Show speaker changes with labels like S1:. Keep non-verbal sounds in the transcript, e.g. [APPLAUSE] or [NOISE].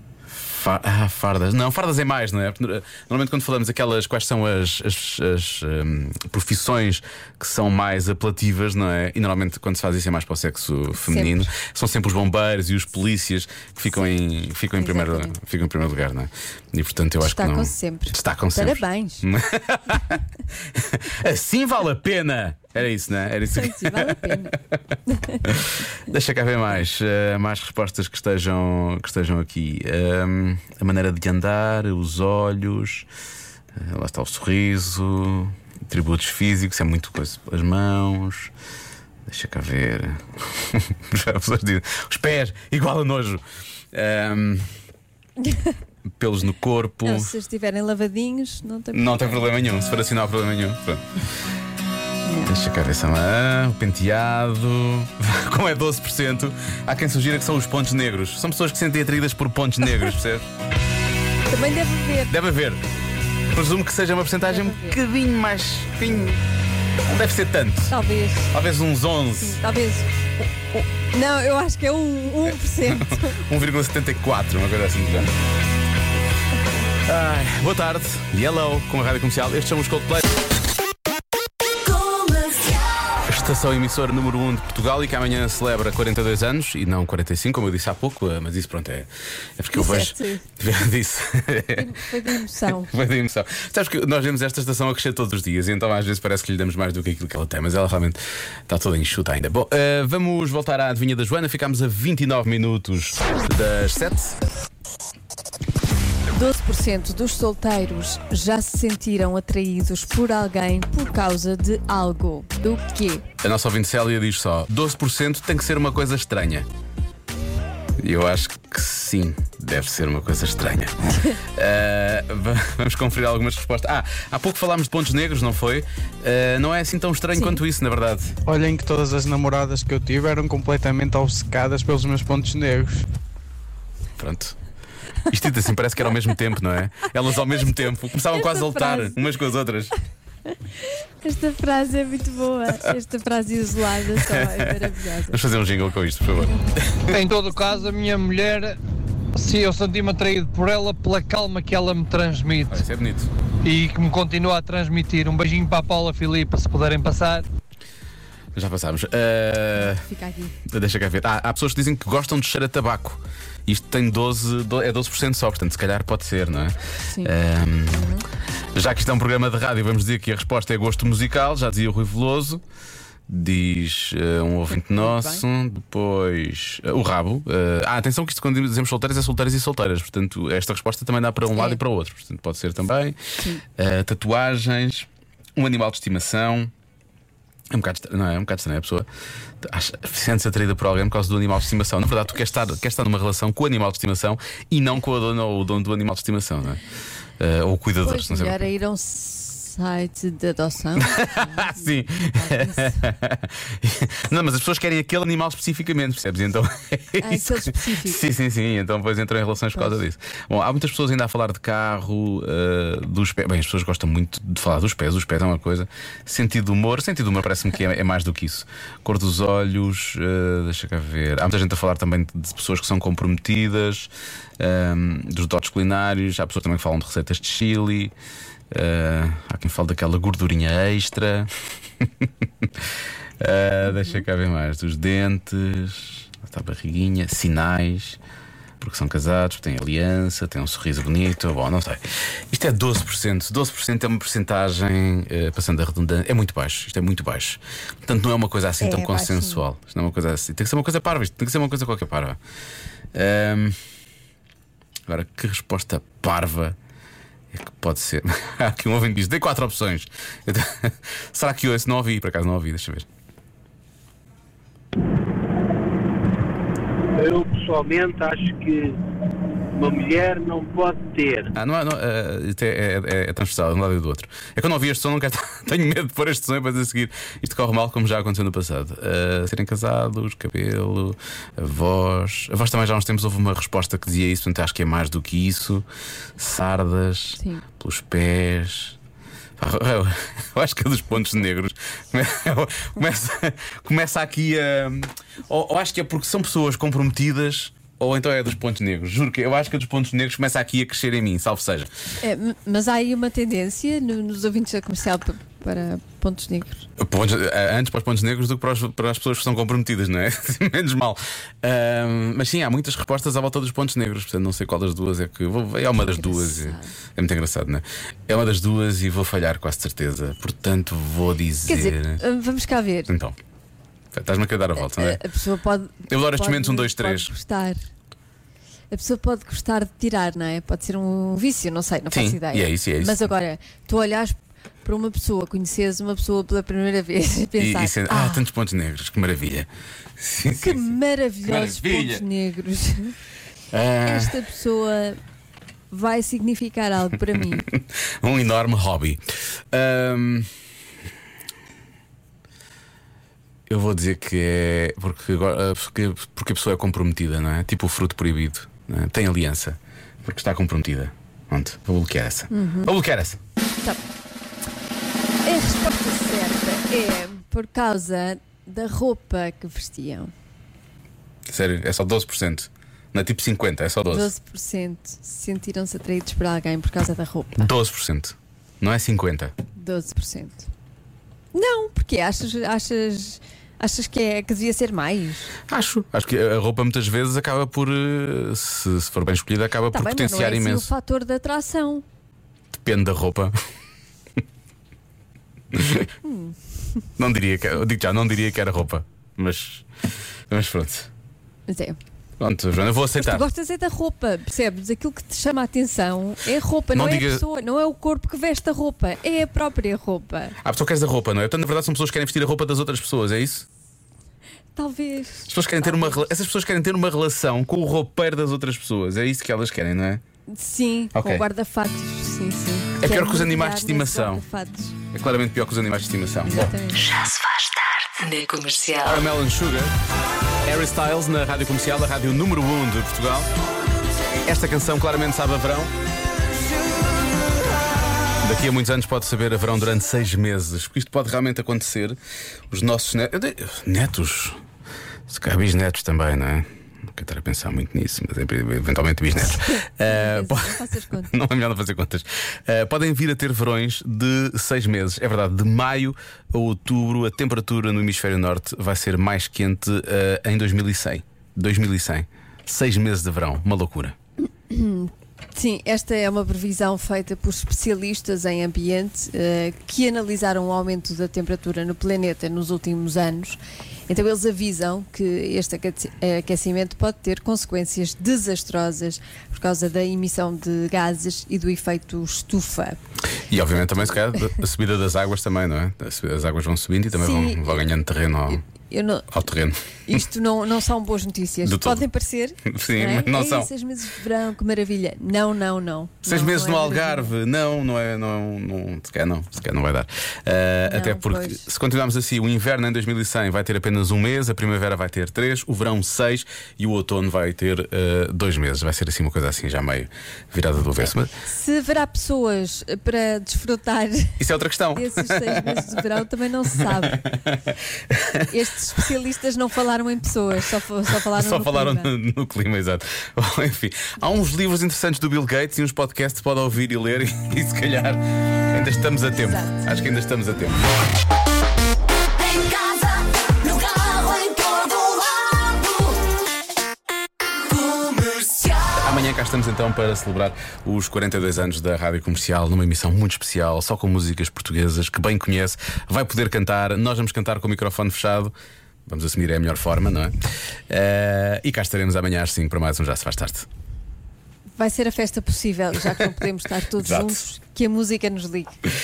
S1: Fa- [LAUGHS] ah, fardas. Não, fardas é mais, não é? Uh, Normalmente, quando falamos aquelas quais são as, as- as, um, profissões que são mais apelativas, não é? E normalmente, quando se faz isso, é mais para o sexo feminino, são sempre os bombeiros e os polícias que ficam, em, ficam, em primeiro, ficam em primeiro lugar, não é? E portanto, eu acho que não.
S2: Destacam-se sempre.
S1: Destacam sempre.
S2: Parabéns. [LAUGHS]
S1: assim vale a pena! Era isso, não é? Era isso que...
S2: Sim, vale a pena. [LAUGHS]
S1: Deixa cá ver mais, eh, mais respostas que estejam, que estejam aqui. Ehm, a maneira de andar, os olhos, eh, lá está o sorriso, atributos físicos, é muito coisa. As mãos, deixa cá ver. [LAUGHS] Já as pessoas dizem, os pés, igual a nojo. Ehm, [LAUGHS] pelos no corpo.
S2: Não, se estiverem lavadinhos, não tem
S1: Não tem problema nenhum, se for assim não há problema nenhum. Pronto. Deixa cá ver essa mão, o penteado. [LAUGHS] Como é 12%, há quem sugira que são os pontos negros. São pessoas que se sentem atraídas por pontos negros, [LAUGHS] percebes?
S2: Também deve haver.
S1: Deve haver. Presumo que seja uma porcentagem um bocadinho mais. bocadinho- Não deve ser tanto.
S2: Talvez.
S1: Talvez uns 11,
S2: Sim, talvez. Não, eu acho que é um 1%.
S1: 1,74, [LAUGHS] uma coisa assim género. Ai, boa tarde, Yellow, com a rádio comercial. Estes são os Coldplay. Estação emissora número 1 de Portugal e que amanhã celebra 42 anos e não 45, como eu disse há pouco, eh, mas isso pronto é, é porque eu vejo. [LAUGHS] Disse.
S2: Foi de emoção. [LAUGHS]
S1: Foi da emoção. Sabes que nós vemos esta estação a crescer todos os dias, e então às vezes parece que lhe damos mais do que aquilo que ela tem, mas ela realmente está toda enxuta ainda. Bom, eh, vamos voltar à adivinha da Joana. Ficámos a 29 minutos das 7.
S2: 12% dos solteiros já se sentiram atraídos por alguém por causa de algo. Do quê?
S1: A nossa ouvinte Célia diz só: 12% tem que ser uma coisa estranha. Eu acho que sim, deve ser uma coisa estranha. [LAUGHS] Va- vamos conferir algumas respostas. Ah, há pouco falámos de pontos negros, não foi? Ah, não é assim tão estranho
S2: Sim.
S1: quanto isso, na verdade.
S3: Olhem que todas as namoradas que eu tive eram completamente obcecadas pelos meus pontos negros.
S1: Pronto. Isto dito assim parece que era ao mesmo tempo, não é? Elas ao mesmo tempo começavam
S2: Esta
S1: quase a lutar
S2: frase.
S1: umas com as outras.
S2: Esta frase é muito boa. Esta frase isolada só é maravilhosa.
S1: Vamos fazer um jingle com isto, por favor.
S4: Em todo caso, a minha mulher, se eu senti-me atraído por ela, pela calma que ela me transmite
S1: isso é bonito.
S4: e que me continua a transmitir. Um beijinho para a Paula Filipe, se puderem passar.
S1: Já passámos. Ah,
S2: Fica aqui.
S1: deixa cá ver. Ah, há pessoas que dizem que gostam de cheiro a tabaco. Isto tem 12, do- é 12% só, portanto, se calhar pode ser, não é?
S2: Sim.
S1: Ahm, já que isto é um programa de rádio, vamos dizer que a resposta é gosto musical, já dizia o Rui Veloso. Diz eh, um ouvinte nosso, depois eh, o rabo. Eh, ah, atenção que isto quando dizemos solteiras é solteiras e solteiras, portanto, esta resposta também dá para um lado
S2: É.
S1: e para o outro, portanto, pode ser também. Tatuagens, um animal de estimação. É um bocado estranho, não é? É um bocado estranho. A pessoa sente-se atraída por alguém por causa do animal de estimação. Na verdade, tu queres estar, queres estar numa relação com o animal de estimação e não com a dona ou o dono do animal de estimação, não é? Eh, ou o cuidador,
S2: Pois,
S1: não sei.
S2: melhor é ir a um site de adoção.
S1: Ah, [LAUGHS] sim. não, mas as pessoas querem aquele animal especificamente, percebes? Então, é
S2: Ah,
S1: isso
S2: aquele
S1: que-
S2: específico. [LAUGHS]
S1: Sim, sim, sim. Então depois entram em relações por causa disso. Bom, há muitas pessoas ainda a falar de carro, eh, dos pés. Bem, as pessoas gostam muito de falar dos pés. Os pés é uma coisa. Sentido de humor. Sentido de humor parece-me que é, é mais do que isso. Cor dos olhos, eh, deixa cá ver. Há muita gente a falar também de pessoas que são comprometidas, ehm, dos dotes culinários. Há pessoas também que falam de receitas de chili. Eh, há quem fale daquela gordurinha extra. Ah, [LAUGHS] deixa cá ver mais. Dos dentes, a barriguinha, sinais, porque são casados, têm aliança, têm um sorriso bonito. Bom, não sei. Isto é 12%. 12% é uma porcentagem, eh, passando a redundância, é muito baixo. Isto é muito baixo. Portanto, não é uma coisa assim
S2: É
S1: tão
S2: baixinho.
S1: consensual. Isto não é uma coisa assim. Tem que ser uma coisa parva. Isto tem que ser uma coisa qualquer parva. Ahm, agora, que resposta parva. É que pode ser. [LAUGHS] Aqui um ouvinte diz: dei quatro opções. [LAUGHS] Será que esse não ouvi? Por acaso não ouvi, deixa eu ver.
S5: Eu pessoalmente acho que uma mulher não pode ter.
S1: Ah, não, há- não, ah, isto é, é, é, é transversal, de um lado e do outro. É que eu não ouvi este som, não quero. [LAUGHS] Tenho medo de pôr este som e depois a seguir. Isto corre mal, como já aconteceu no passado. Ah, serem casados, cabelo, a voz. A voz também já há uns tempos houve uma resposta que dizia isso, portanto acho que é mais do que isso. Sardas,
S2: Sim.
S1: pelos pés. Eu, eu [LAUGHS] acho que é dos pontos negros. Começa, começa aqui a. Ou, ou acho que é porque são pessoas comprometidas. Ou então é dos pontos negros. Juro que eu acho que a dos pontos negros começa aqui a crescer em mim, salvo seja.
S2: É, mas há aí uma tendência no- nos ouvintes da comercial para pontos negros.
S1: Pontos- antes para os pontos negros do que para, os- para as pessoas que são comprometidas, não é? [LAUGHS] Menos mal. Ahm, mas sim, há muitas respostas à volta dos pontos negros, portanto não sei qual das duas é que. Vou, é uma das duas.
S2: Engraçado.
S1: É muito engraçado, não é? É uma das duas e vou falhar quase de certeza. Portanto, vou dizer.
S2: Quer dizer, ah, vamos cá ver.
S1: Então, estás-me a querer dar a volta, não é?
S2: A, pessoa pode.
S1: Eu adoro estes momentos, um, dois,
S2: pode
S1: três.
S2: Gostar. A pessoa pode gostar de tirar, não é? Pode ser um vício, não sei, não
S1: Sim,
S2: faço ideia.
S1: e é isso, e é isso.
S2: Mas agora, tu olhas para uma pessoa, conheces uma pessoa pela primeira vez [LAUGHS] e
S1: E,
S2: pensar.
S1: e sendo- ah, tantos pontos negros, que maravilha. Sim,
S2: Que
S1: sim,
S2: maravilhosos
S1: Maravilha.
S2: pontos negros.
S1: Ah,
S2: Esta pessoa vai significar algo para mim. [LAUGHS]
S1: um enorme hobby. Ahm, eu vou dizer que é porque, agora- porque, porque a pessoa é comprometida, não é? Tipo o fruto proibido. é? Tem aliança. Porque está comprometida. Pronto, vou bloquear essa. Vou bloquear essa.
S2: Tá. A resposta certa é por causa da roupa que vestiam.
S1: Sério, é só 12%. Não é tipo 50%, é só 12%.
S2: 12% sentiram-se atraídos por alguém por causa da roupa.
S1: 12%. Não é 50%.
S2: 12%. Não, porque achas, achas, achas que, é, que devia ser mais?
S1: Acho. Acho que a roupa muitas vezes acaba por, eh, se, se for bem escolhida, acaba
S2: Tá
S1: por
S2: bem, mas não
S1: potenciar
S2: é assim o
S1: imenso.
S2: fator de atração.
S1: Depende da roupa. [LAUGHS] não diria que eu digo já, não diria que era roupa. Mas, mas pronto.
S2: Mas é.
S1: Pronto, Joana, eu vou
S2: Tu
S1: aceitar.
S2: gostas é da roupa, percebes? Aquilo que te chama a atenção é a roupa, não,
S1: Não
S2: é
S1: diga-
S2: a pessoa, não é o corpo que veste a roupa, é a própria roupa.
S1: Há pessoa que quer da roupa, não é? Portanto, na verdade, são pessoas que querem vestir a roupa das outras pessoas, é isso?
S2: Talvez.
S1: As pessoas querem ter uma, essas pessoas querem ter uma relação com o roupeiro das outras pessoas, é isso que elas querem, não é?
S2: Sim,
S1: Ok.
S2: com guarda-fatos, sim, sim.
S1: É pior que os animais de estimação. É claramente pior que os animais de estimação. Bom,
S2: Exatamente.
S6: Já se faz tarde na comercial.
S1: Caramel and Sugar, Harry Styles na rádio comercial, a rádio número 1 de Portugal. Esta canção claramente sabe a verão. Daqui a muitos anos pode saber a verão durante seis meses, porque isto pode realmente acontecer. Os nossos netos. Netos. Se calhar bisnetos também, não é? Quero estar a pensar muito nisso, mas eventualmente bisnetos. [LAUGHS]
S2: Não
S1: po-
S2: faças [LAUGHS] conta.
S1: não é melhor não fazer contas. Eh, podem vir a ter verões de seis meses. É verdade, de maio a outubro, a temperatura no hemisfério norte vai ser mais quente eh, em 2100. 2100. Seis meses de verão, uma loucura. [CLEARS THROAT]
S2: Sim, esta é uma previsão feita por especialistas em ambiente eh, que analisaram o aumento da temperatura no planeta nos últimos anos. Então, eles avisam que este aquecimento pode ter consequências desastrosas por causa da emissão de gases e do efeito estufa.
S1: E obviamente também, se calhar, a subida das águas também, não é? A subida das águas vão subindo e também
S2: Sim.
S1: vão, vão ganhando terreno ao,
S2: não,
S1: ao terreno.
S2: isto não, não são boas notícias.
S1: Do todo.
S2: Podem parecer. [LAUGHS]
S1: Sim,
S2: é?
S1: mas não
S2: Ei,
S1: são.
S2: Seis meses de verão, que maravilha. Não, não, não.
S1: Seis
S2: Não,
S1: meses
S2: não
S1: no
S2: é maravilha.
S1: Algarve, não, não é, não, não, se calhar não, se calhar não vai dar. Uh,
S2: Não,
S1: até porque
S2: pois.
S1: se continuarmos assim, o inverno em 2100 vai ter apenas um mês, a primavera vai ter três, o verão seis e o outono vai ter uh, dois meses. Vai ser assim uma coisa assim, já meio virada do avesso. Mas
S2: Se haverá pessoas para desfrutar
S1: isso é outra questão.
S2: desses seis meses de verão, também não se sabe. [LAUGHS] Estes especialistas não falaram em pessoas, só, só falaram
S1: Só
S2: no
S1: falaram
S2: clima.
S1: no, no clima, exato. [LAUGHS] Bom, enfim, há uns livros interessantes do Bill Gates e uns podcasts que pode ouvir e ler, [LAUGHS] e, se calhar ainda estamos a tempo.
S2: Exato.
S1: Acho que ainda estamos a tempo. Cá estamos então para celebrar os 42 anos da Rádio Comercial numa emissão muito especial, só com músicas portuguesas que bem conhece. Vai poder cantar, nós vamos cantar com o microfone fechado. Vamos assumir é a melhor forma, não é? Eh, e cá estaremos amanhã às 5 para mais um Já Se Faz Tarde.
S2: Vai ser a festa possível, já que não podemos estar todos juntos, que a música nos ligue.